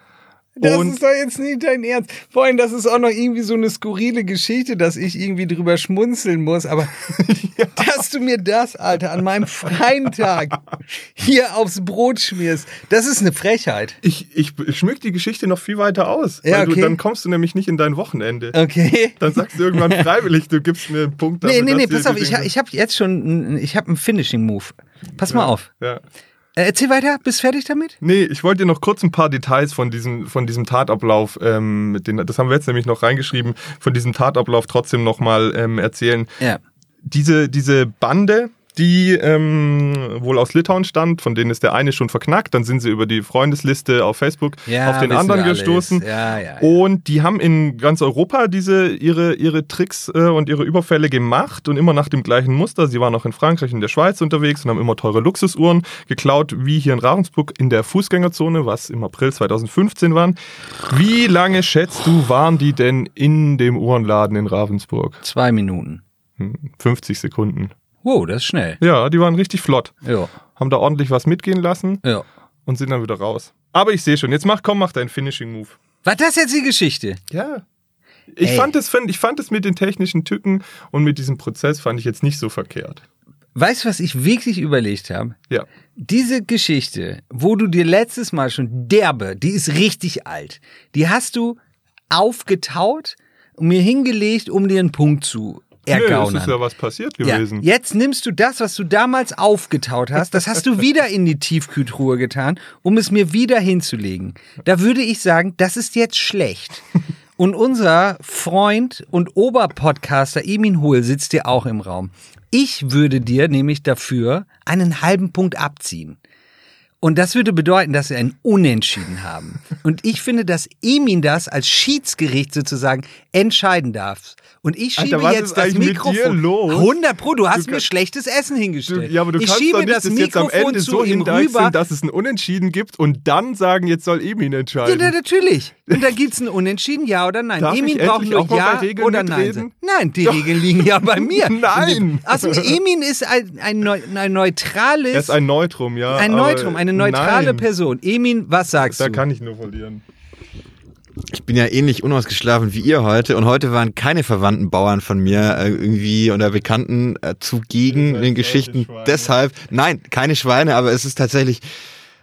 Das Und- ist doch jetzt nicht dein Ernst. Vor allem, das ist auch noch irgendwie so eine skurrile Geschichte, dass ich irgendwie drüber schmunzeln muss. Aber dass du mir das, Alter, an meinem freien Tag hier aufs Brot schmierst, das ist eine Frechheit. Ich, ich, ich schmück die Geschichte noch viel weiter aus. Ja, weil du, okay. dann kommst du nämlich nicht in dein Wochenende. Okay. Dann sagst du irgendwann freiwillig, du gibst mir einen Punkt. Nee, dafür, nee, nee, dass pass die- auf, ich, ha- ich habe jetzt schon, einen- ich habe einen Finishing-Move. Pass mal auf. ja. Äh, erzähl weiter, bist fertig damit? Nee, ich wollte dir noch kurz ein paar Details von diesem, von diesem Tatablauf, ähm, mit den, das haben wir jetzt nämlich noch reingeschrieben, von diesem Tatablauf trotzdem nochmal ähm, erzählen. Ja. Diese, diese Bande, die ähm, wohl aus Litauen stammt, von denen ist der eine schon verknackt, dann sind sie über die Freundesliste auf Facebook Ja, auf den wissen anderen wir alles. gestoßen. Oh. Ja, ja, ja. Und die haben in ganz Europa diese, ihre, ihre Tricks äh, und ihre Überfälle gemacht und immer nach dem gleichen Muster. Sie waren auch in Frankreich und in der Schweiz unterwegs und haben immer teure Luxusuhren geklaut, wie hier in Ravensburg in der Fußgängerzone, was im April 2015 waren. Wie lange, schätzt du, waren die denn in dem Uhrenladen in Ravensburg? Zwei Minuten. Hm, 50 Sekunden. Wow, das ist schnell. Ja, die waren richtig flott. Ja. Haben da ordentlich was mitgehen lassen Ja. und sind dann wieder raus. Aber ich sehe schon, jetzt mach, komm, mach deinen Finishing-Move. War das jetzt die Geschichte? Ja. Ich Ey. fand, es, fand- ich fand es mit den technischen Tücken und mit diesem Prozess fand ich jetzt nicht so verkehrt. Weißt du, was ich wirklich überlegt habe? Ja. Diese Geschichte, wo du dir letztes Mal schon derbe, die ist richtig alt, die hast du aufgetaut und mir hingelegt, um dir einen Punkt zu es ergaunern. ist ja was passiert Ja, gewesen. jetzt nimmst du das, was du damals aufgetaut hast, das hast du wieder in die Tiefkühltruhe getan, um es mir wieder hinzulegen. Da würde ich sagen, das ist jetzt schlecht. Und unser Freund und Oberpodcaster Emin Hohl sitzt dir auch im Raum. Ich würde dir nämlich dafür einen halben Punkt abziehen. Und das würde bedeuten, dass wir ein Unentschieden haben. Und ich finde, dass Emin das als Schiedsgericht sozusagen entscheiden darf. Und ich Alter, schiebe was ist jetzt das eigentlich mit dir Mikrofon. los? 100 Pro, du hast Du mir kann- schlechtes Essen hingestellt. ja, aber du ich kannst schiebe doch nicht das das jetzt am Mikrofon Ende zu so ihm hindeichseln, rüber. dass es ein Unentschieden gibt und dann sagen, jetzt soll Emin ja, entscheiden. na, natürlich. Und dann gibt's ein Unentschieden, ja oder nein. Darf Emin ich braucht endlich nur auch mal Ja bei Regeln oder Nein. mitreden? sein. Nein, die Regeln liegen ja bei mir. Nein. Achso, Emin ist ein, ein, neu, ein neutrales, er ist ein Neutrum, ja. ein aber Neutrum, eine neutrale nein, Person. Emin, was sagst Da du? kann ich nur verlieren. Ich bin ja ähnlich unausgeschlafen wie ihr heute und heute waren keine verwandten Bauern von mir äh, irgendwie oder Bekannten äh, zugegen Ihr in seid den Geschichten. solche Schweine. Deshalb, nein, keine Schweine, aber es ist tatsächlich,